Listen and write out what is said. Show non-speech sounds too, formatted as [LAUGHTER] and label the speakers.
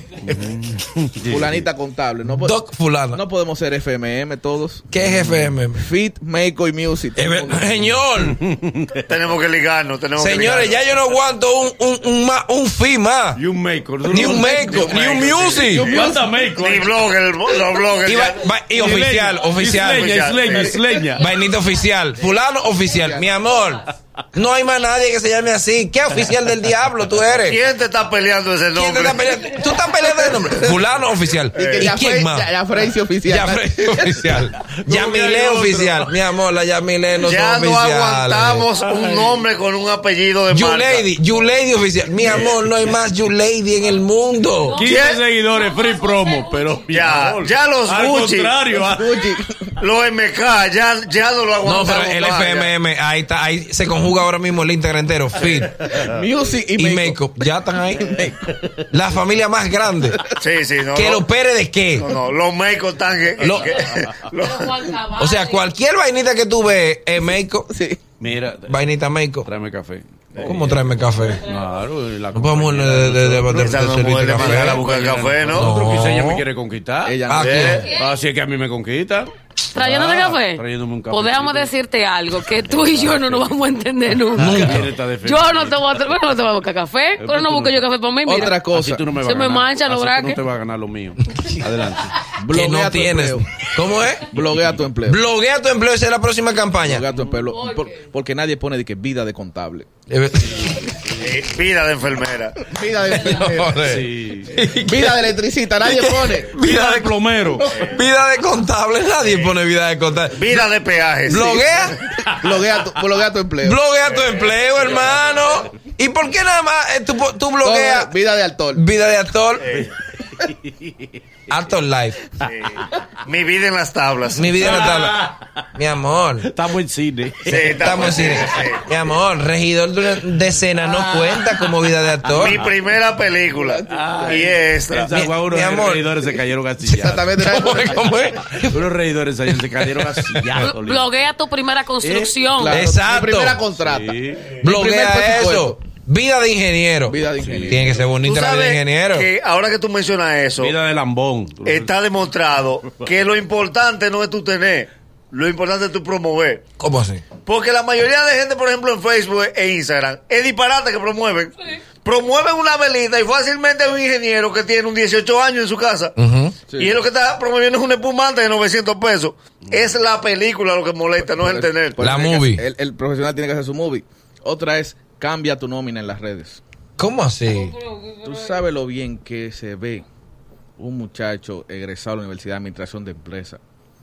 Speaker 1: fulanita contable. No, po-
Speaker 2: Doc Fulano.
Speaker 1: no podemos ser FMM todos.
Speaker 2: ¿Qué es FM?
Speaker 1: Fit, Make y Music.
Speaker 2: Eh, ve- Señor,
Speaker 3: Tenemos que ligarnos, tenemos
Speaker 2: señores,
Speaker 3: que
Speaker 2: ya yo no aguanto un, un, un, ma- un fee más.
Speaker 4: Y un maker.
Speaker 2: Ni un make, ni un music.
Speaker 4: ¿Cuánta
Speaker 3: Ni
Speaker 4: maker?
Speaker 3: blogger, el- los bloggers.
Speaker 2: Y, va- va- y oficial, oficial.
Speaker 4: Isleña, isleña, isleña.
Speaker 2: Vainita oficial. Fulano oficial. Mi amor, no hay más nadie que se llame así. ¿Qué oficial del diablo tú eres?
Speaker 3: ¿Quién te está peleando ese
Speaker 2: ¿Quién te
Speaker 3: nombre?
Speaker 2: está peleando? ¿Tú estás peleando el nombre? Fulano oficial.
Speaker 1: Y que
Speaker 2: ¿Y
Speaker 1: ya
Speaker 2: quién
Speaker 1: Fre-
Speaker 2: más?
Speaker 1: ya- ya Freisy oficial.
Speaker 2: Ya Fre- oficial.
Speaker 1: que hay
Speaker 2: Yamile
Speaker 1: otro.
Speaker 2: oficial. Mi amor, la Yamile no
Speaker 3: ya
Speaker 2: son
Speaker 3: no
Speaker 2: oficiales.
Speaker 3: aguantamos un nombre con un apellido de
Speaker 2: You
Speaker 3: marca.
Speaker 2: Lady, You Lady oficial. Mi amor, no hay más You Lady en el mundo.
Speaker 4: 15 seguidores, free promo, pero
Speaker 3: Ya,
Speaker 4: mi amor,
Speaker 3: ya los
Speaker 4: al
Speaker 3: Gucci.
Speaker 4: contrario,
Speaker 2: [LAUGHS]
Speaker 4: ah,
Speaker 1: Gucci.
Speaker 3: Los MK, ya, ya no lo
Speaker 2: No,
Speaker 3: aguantamos.
Speaker 2: pero el
Speaker 3: más, ya.
Speaker 2: FMM, ahí está, ahí se conjuga ahora mismo el Instagram entero, fit
Speaker 1: music y,
Speaker 2: y
Speaker 1: Make.
Speaker 2: makeup. Ya están ahí. La familia más grande.
Speaker 3: Sí, sí, no.
Speaker 2: ¿Que
Speaker 3: no,
Speaker 2: los Pérez de qué?
Speaker 3: no, no, los Meicos están. que-
Speaker 2: Lo-
Speaker 3: que- [LAUGHS] los-
Speaker 2: O sea, cualquier vainita que tú ves es makeup,
Speaker 1: Sí.
Speaker 4: Mira,
Speaker 2: vainita makeup.
Speaker 4: tráeme café.
Speaker 2: ¿Cómo tráeme café?
Speaker 4: Claro, y la
Speaker 2: No podemos eh, de, de, de, de, de
Speaker 3: Esa no mujer
Speaker 2: servirte
Speaker 3: le mandaron a
Speaker 2: café.
Speaker 3: buscar café, ¿no?
Speaker 2: No.
Speaker 4: Otro quizá ella me quiere conquistar.
Speaker 1: Ella
Speaker 2: Ah,
Speaker 1: no.
Speaker 2: ¿quién?
Speaker 4: Así es que a mí me conquista.
Speaker 5: Trayéndote
Speaker 4: Ah,
Speaker 5: café.
Speaker 4: trayéndome un
Speaker 5: Pues déjame
Speaker 4: cafecito.
Speaker 5: decirte algo que tú y yo no nos vamos a entender nunca.
Speaker 4: Ariel está defendido.
Speaker 5: Yo no te voy a, tra- bueno, no te voy a buscar café. Pero no
Speaker 4: tú
Speaker 5: busco
Speaker 4: no-
Speaker 5: yo café para mí. Mira.
Speaker 1: Otra
Speaker 4: Así
Speaker 1: cosa.
Speaker 4: tú no me vas
Speaker 5: Se
Speaker 4: a
Speaker 5: me
Speaker 4: ganar.
Speaker 5: mancha,
Speaker 4: Así
Speaker 5: lo
Speaker 4: tú
Speaker 5: braque.
Speaker 4: no te vas a ganar lo mío. Adelante.
Speaker 2: Que
Speaker 1: Bloguea
Speaker 2: no
Speaker 1: tu
Speaker 2: tienes.
Speaker 1: empleo.
Speaker 2: ¿Cómo es?
Speaker 1: Bloguea tu empleo.
Speaker 2: Bloguea tu empleo, esa es la próxima campaña.
Speaker 1: Bloguea tu empleo. Por- porque nadie pone de que vida de contable.
Speaker 2: [LAUGHS]
Speaker 3: Eh, Vida de enfermera.
Speaker 1: Vida
Speaker 2: [LAUGHS]
Speaker 1: de,
Speaker 4: Sí.
Speaker 1: vida de electricista. Nadie pone.
Speaker 2: Vida
Speaker 4: El plomero.
Speaker 2: de, vida de contable, nadie pone vida de contable.
Speaker 3: Vida de peajes.
Speaker 2: Bloguea,
Speaker 1: Bloguea tu, bloguea tu empleo.
Speaker 2: bloguea tu empleo, hermano. ¿Y por qué nada más eh, tú, po- tú
Speaker 1: Todo
Speaker 2: blogueas
Speaker 1: es vida de actor.
Speaker 2: vida de actor? [LAUGHS] Actor Life.
Speaker 3: Mi vida en las tablas.
Speaker 2: Mi vida en la tabla. Mi amor.
Speaker 4: Estamos en cine.
Speaker 3: Sí, estamos-
Speaker 2: Estamos en cine. Mi amor, regidor de una decena no cuenta como vida de actor.
Speaker 3: Mi primera película. Y esta.
Speaker 4: San Juan,
Speaker 2: Mi-
Speaker 4: unos
Speaker 2: mi amor.
Speaker 4: reidores se cayeron astillados.
Speaker 1: Exactamente. ¿sabes?
Speaker 2: [LAUGHS] ¿Cómo es? ¿Cómo es?
Speaker 4: Unos reidores ahí se cayeron
Speaker 5: [LAUGHS]
Speaker 4: astillados.
Speaker 5: Bl-
Speaker 4: Lin.
Speaker 5: Bloguea tu primera construcción.
Speaker 1: Claro,
Speaker 2: Exacto.
Speaker 1: Mi primera contrata.
Speaker 4: Sí.
Speaker 1: Mi primer
Speaker 2: Bloquea eso.
Speaker 1: presupuesto.
Speaker 2: Vida de ingeniero.
Speaker 1: Vida de ingeniero.
Speaker 2: Tiene que ser
Speaker 3: Tú
Speaker 2: bonita la vida de
Speaker 3: sabes
Speaker 2: ingeniero.
Speaker 3: que ahora que tú mencionas eso,
Speaker 4: Vida de lambón.
Speaker 3: está demostrado que lo importante no es tú tener, lo importante es tú promover.
Speaker 2: ¿Cómo así?
Speaker 3: Porque la mayoría de gente, por ejemplo, en Facebook e Instagram, es disparate que promueven. Promueven una velita y fácilmente hay un ingeniero que tiene un 18 años en su casa.
Speaker 2: Ujú.
Speaker 1: Sí. Mm.
Speaker 3: Y él lo que está promoviendo es un espumante de 900 pesos. Es la película lo que molesta, no es el tener.
Speaker 1: Por
Speaker 2: La
Speaker 1: eso pues, tiene
Speaker 2: movie.
Speaker 1: que- El, el profesional tiene que hacer su movie. Otra es, cambia tu nómina en las redes.
Speaker 2: ¿Cómo así?
Speaker 1: Tú sabes lo bien que se ve un muchacho egresado a la Universidad de Administración de Empresa